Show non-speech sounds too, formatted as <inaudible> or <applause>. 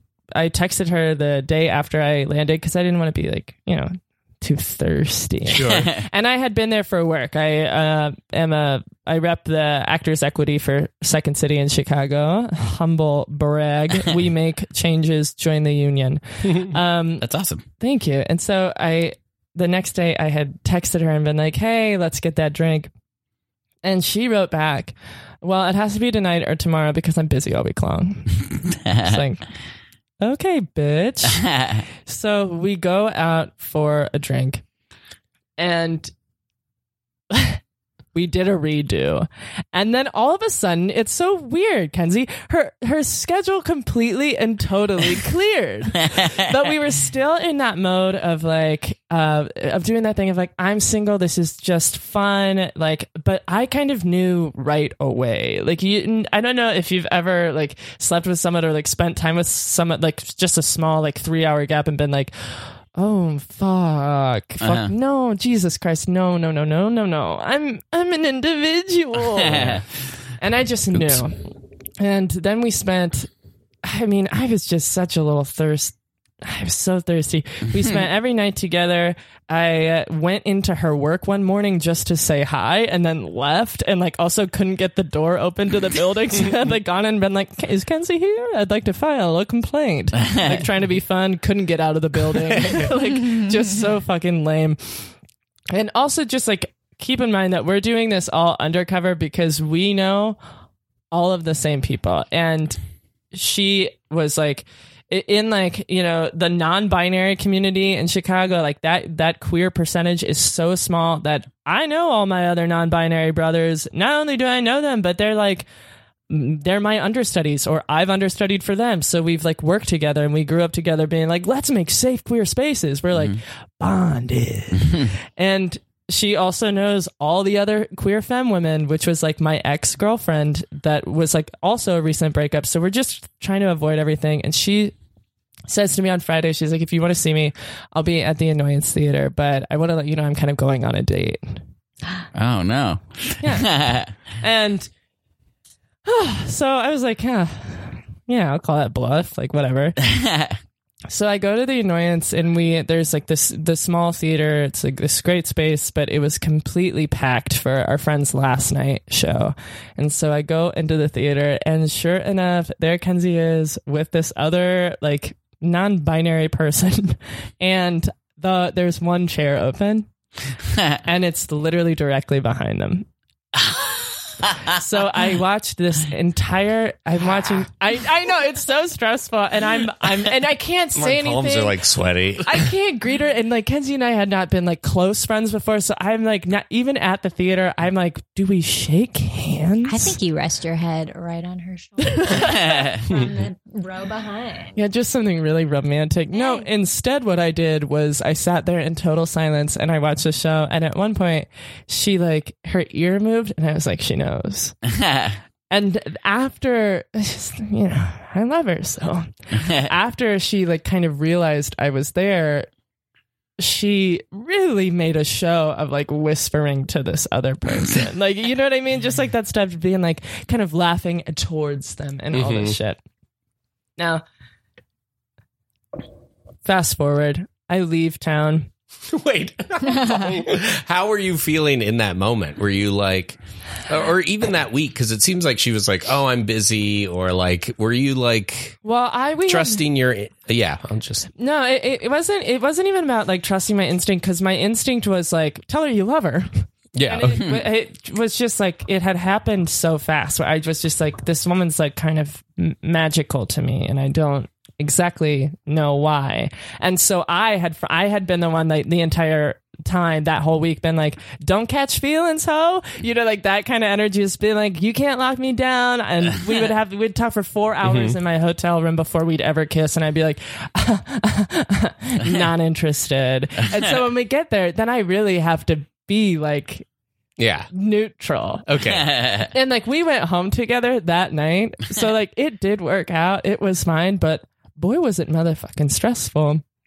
i texted her the day after i landed because i didn't want to be like you know too thirsty <laughs> and I had been there for work. I uh, am a I rep the Actors Equity for Second City in Chicago. Humble brag. we make changes. Join the union. <laughs> Um, That's awesome. <laughs> thank you. And so I, the next day, I had texted her and been like, "Hey, let's get that drink," and she wrote back, "Well, it has to be tonight or tomorrow because I'm busy all week long." It's like. Okay, bitch. <laughs> So we go out for a drink and <laughs> we did a redo. And then all of a sudden, it's so weird, Kenzie. Her her schedule completely and totally cleared. but we were still in that mode of like uh of doing that thing of like I'm single, this is just fun, like but I kind of knew right away. Like you I don't know if you've ever like slept with someone or like spent time with someone like just a small like 3-hour gap and been like Oh fuck! Fuck Uh-huh. no! Jesus Christ! No! No! No! No! No! No! I'm I'm an individual, and I just knew. And then we spent. I mean, I was just such a little thirst. I was so thirsty. We spent every night together. I uh, went into her work one morning just to say hi, and then left, and like also couldn't get the door open to the building. <laughs> So I'd like gone and been like, "Is Kenzie here? I'd like to file a complaint." like trying to be fun, couldn't get out of the building. like just so fucking lame. And also just like keep in mind that we're doing this all undercover because we know all of the same people. And she was like i- in like, you know, the non-binary community in Chicago, like that that queer percentage is so small that I know all my other non-binary brothers. Not only do I know them, but they're like they're my understudies or I've understudied for them. So we've like worked together and we grew up together being like, let's make safe queer spaces. We're like bonded. and she also knows all the other queer femme women, which was like my ex girlfriend that was like also a recent breakup. So we're just trying to avoid everything. And she says to me on Friday, she's like, if you want to see me, I'll be at the Annoyance Theater, but I want to let you know I'm kind of going on a date. Oh no. And <sighs> so I was like, yeah, yeah, I'll call that bluff, like whatever. so I go to the annoyance, and we there's like this the small theater. It's like this great space, but it was completely packed for our friend's last night show. And so I go into the theater, and sure enough, there Kenzie is with this other like non-binary person, <laughs> and the there's one chair open. and it's literally directly behind them <laughs> so I watched this entire. I'm watching. I I know it's so stressful, and I'm I'm and I can't say My anything. palms are like sweaty. <laughs> I can't greet her, and like Kenzie and I had not been like close friends before, so I'm like not even at the theater. I'm like, do we shake hands? I think you rest your head right on her <laughs> shoulder from the row behind. Yeah, just something really romantic. No, instead, what I did was I sat there in total silence and I watched the show. And at one point, she like her ear moved, and I was like, she knows. and after, <laughs> you know, I love her so. after she like kind of realized I was there, she really made a show of like whispering to this other person. like, you know what I mean? Just like that stuff being like kind of laughing towards them and all this shit. Now, fast forward, I leave town. <laughs> Wait, how were you feeling in that moment? Were you like, or- or even that week? Because it seems like she was like, "Oh, I'm busy," or like, were you like Well, I we had- trusting your? Yeah, I'm just no, it- it, it wasn't. It wasn't even about like trusting my instinct because my instinct was like, tell her you love her. yeah. And it, it was just like it had happened so fast. Where I was just like, this woman's like kind of m- magical to me, and I don't exactly know why. And so I had fr- I had been the one like the entire time that whole week been like, don't catch feelings, ho. You know, like that kind of energy has been like, you can't lock me down. And we would have we'd talk for four hours in my hotel room before we'd ever kiss, and I'd be like, <laughs> not interested. And so when we get there, then I really have to be like Yeah. neutral. Okay. <laughs> <laughs> And like we went home together that night. So like it did work out. It was fine, but boy was it motherfucking stressful.